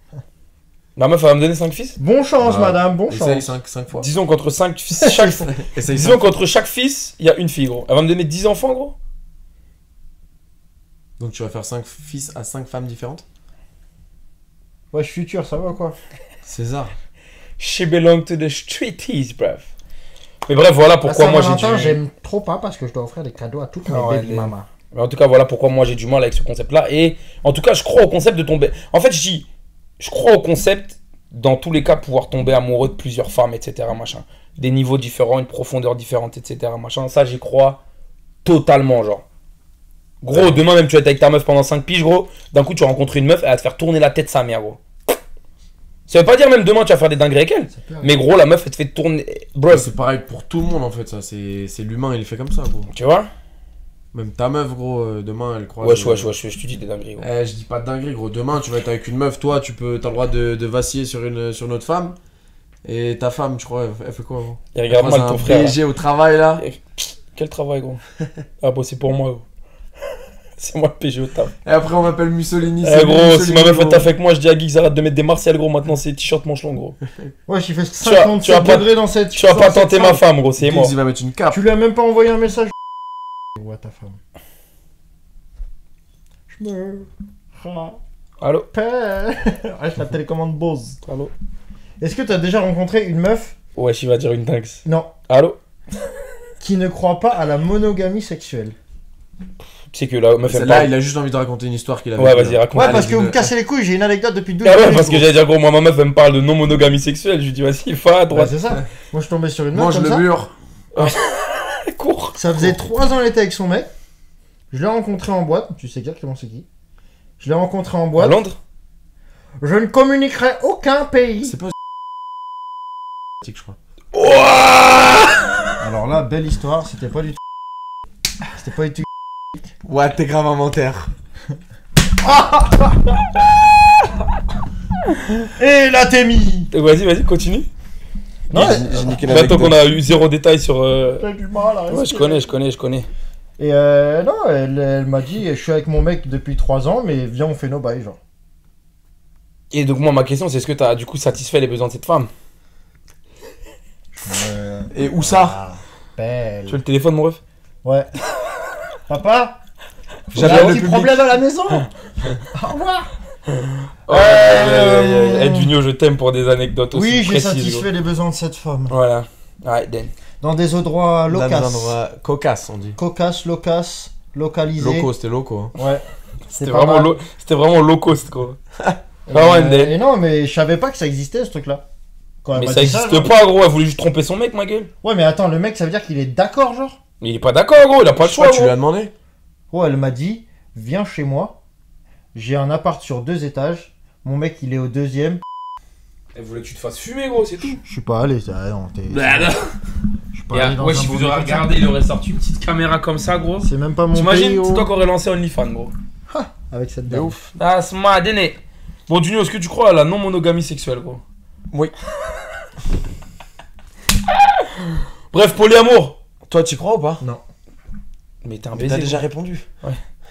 Ma meuf, elle va me donner 5 fils Bon chance, Bah, madame, bon chance. Essaye 5, fois. Disons qu'entre 5 fils, chaque... Essaye Disons qu'entre chaque fils, il y a une fille, gros. Elle va me donner 10 enfants, gros Donc, tu vas faire 5 fils à 5 femmes différentes Ouais, je suis sûr, ça va quoi. César. She belong to the streeties, bref. Mais bref, Ah, voilà pourquoi À moi j'ai Saint-Valentin, dû... j'aime trop pas parce que je dois offrir des cadeaux à toutes mes Ah ouais, baby les- mamas. Mais en tout cas, voilà pourquoi moi j'ai du mal avec ce concept-là. Et en tout cas, je crois au concept de tomber. En fait, je dis, je crois au concept, dans tous les cas, pouvoir tomber amoureux de plusieurs femmes, etc. Machin. Des niveaux différents, une profondeur différente, etc. Machin. Ça, j'y crois totalement, genre. Gros, demain même, tu vas être avec ta meuf pendant 5 piges, gros. D'un coup, tu vas rencontrer une meuf, elle va te faire tourner la tête sa mère, gros. Ça veut pas dire même demain, tu vas faire des dingueries avec elle. Ça peut arriver. Mais gros, la meuf, elle te fait tourner. Bro, Ouais, c'est pareil pour tout le monde en fait, ça. C'est c'est l'humain, il est fait comme ça, gros. tu vois Même ta meuf, gros, euh, demain, elle croise. Wesh, euh, wesh, wesh, wesh, je te dis des dingueries, gros. Eh, je dis pas de dinguerie, gros. Demain, tu vas être avec une meuf, toi, tu peux, t'as le droit de, de vaciller sur une, sur une autre femme. Et ta femme, je crois, elle, elle fait quoi, gros Et regarde Moi, mal ton un frère. là. PSG au travail, là. Quel travail, gros Ah, bon, c'est pour moi, gros. C'est moi le PG au taf. Et après, on m'appelle Mussolini. Eh c'est gros, Mussolini, si ma meuf gros. elle taffe avec moi, je dis à Guy, arrête de mettre des martiales, gros. Maintenant, c'est t-shirt manche longue, gros. Ouais, j'ai fait vas- tu 50 vas pas- degrés dans cette. Tu vas dans pas cette tenter femme. ma femme, gros, c'est Diggs, moi. il va mettre une cape. Tu lui as même pas envoyé un message. Ou à ta femme. Je me rappelle. Allô Ah, je la télécommande Bose. Allô Est-ce que t'as déjà rencontré une meuf Wesh, il va dire une dingue. Non. Allô Qui ne croit pas à la monogamie sexuelle. C'est que la meuf elle Celle-là, parle. il a juste envie de raconter une histoire qu'il a Ouais, vécue, vas-y, là. raconte. Ouais, Allez, parce que dis-le. vous me cassez les couilles, j'ai une anecdote depuis 12 Ah ouais, minutes, parce que gros. j'allais dire, gros, moi, ma meuf elle me parle de non-monogamie sexuelle. Je lui dis, vas-y, va à Ouais, droite, c'est ça. Moi, je tombais sur une meuf Mange comme le ça. mur. cours. Ça faisait 3 ans, elle était avec son mec. Je l'ai rencontré en boîte. Tu sais exactement c'est qui. Je l'ai rencontré en À boîte. Londres Je ne communiquerai aucun pays. C'est pas. je crois. Ouah Alors là, belle histoire. C'était pas du tout. C'était pas du tout. Ouais, t'es grave inventaire. Et la t'es mis Euh, Vas-y, vas-y, continue. Non, J'ai j'ai niqué la Maintenant qu'on a eu zéro détail sur. euh, J'ai du mal à Ouais, je connais, je connais, je connais. Et euh, non, elle, elle m'a dit, je suis avec mon mec depuis 3 ans, mais viens, on fait nos bails, genre. Et donc, moi, ma question, c'est est-ce que t'as du coup satisfait les besoins de cette femme Euh, Et où ça ah. belle. Tu veux le téléphone, mon ref Ouais. Papa J'avais J'appelle un le petit public. problème à la maison Au revoir Oh, Ouais, Ed Vigneault, je t'aime pour des anecdotes aussi. Oui, j'ai précises, satisfait les besoins de cette femme. gros. Voilà. Alright, then. Dans des endroits Dans un locas. endroit cocasse, on dit. Cocasse, locas, localisé. Loco, c'était loco. hein. Ouais. C'était pas vraiment, mal. low- c'était vraiment low cost, gros. Euh, Ah ouais, mais- et non, mais je savais pas que ça existait ce truc-là. Quand elle Mais m'a ça dit existe genre. pas, gros. Elle voulait juste tromper son mec, ma gueule. Ouais, mais attends, le mec, ça veut dire qu'il est d'accord, genre Mais il est pas d'accord, gros. Il a pas le Je sais pas, choix, tu gros. lui as demandé Oh, elle m'a dit, viens chez moi. J'ai un appart sur deux étages. Mon mec, il est au deuxième. Elle voulait que tu te fasses fumer, gros, c'est tout. Je suis pas allé, ça. Non, t'es. Bah, Je suis pas euh, allé dans un bon lieu comme ça. il aurait sorti une petite caméra comme ça, gros. C'est même pas mon pays. T'imagines, oh. c'est toi qui aurais lancé OnlyFans, gros. Avec cette De dame. ouf. Ah, c'est ma déné. Bon, Junio, est-ce que tu crois à la non-monogamie sexuelle, gros Oui. Bref, polyamour. Toi, tu crois ou pas Mais t'es un Mais T'as baiser. déjà gros. répondu.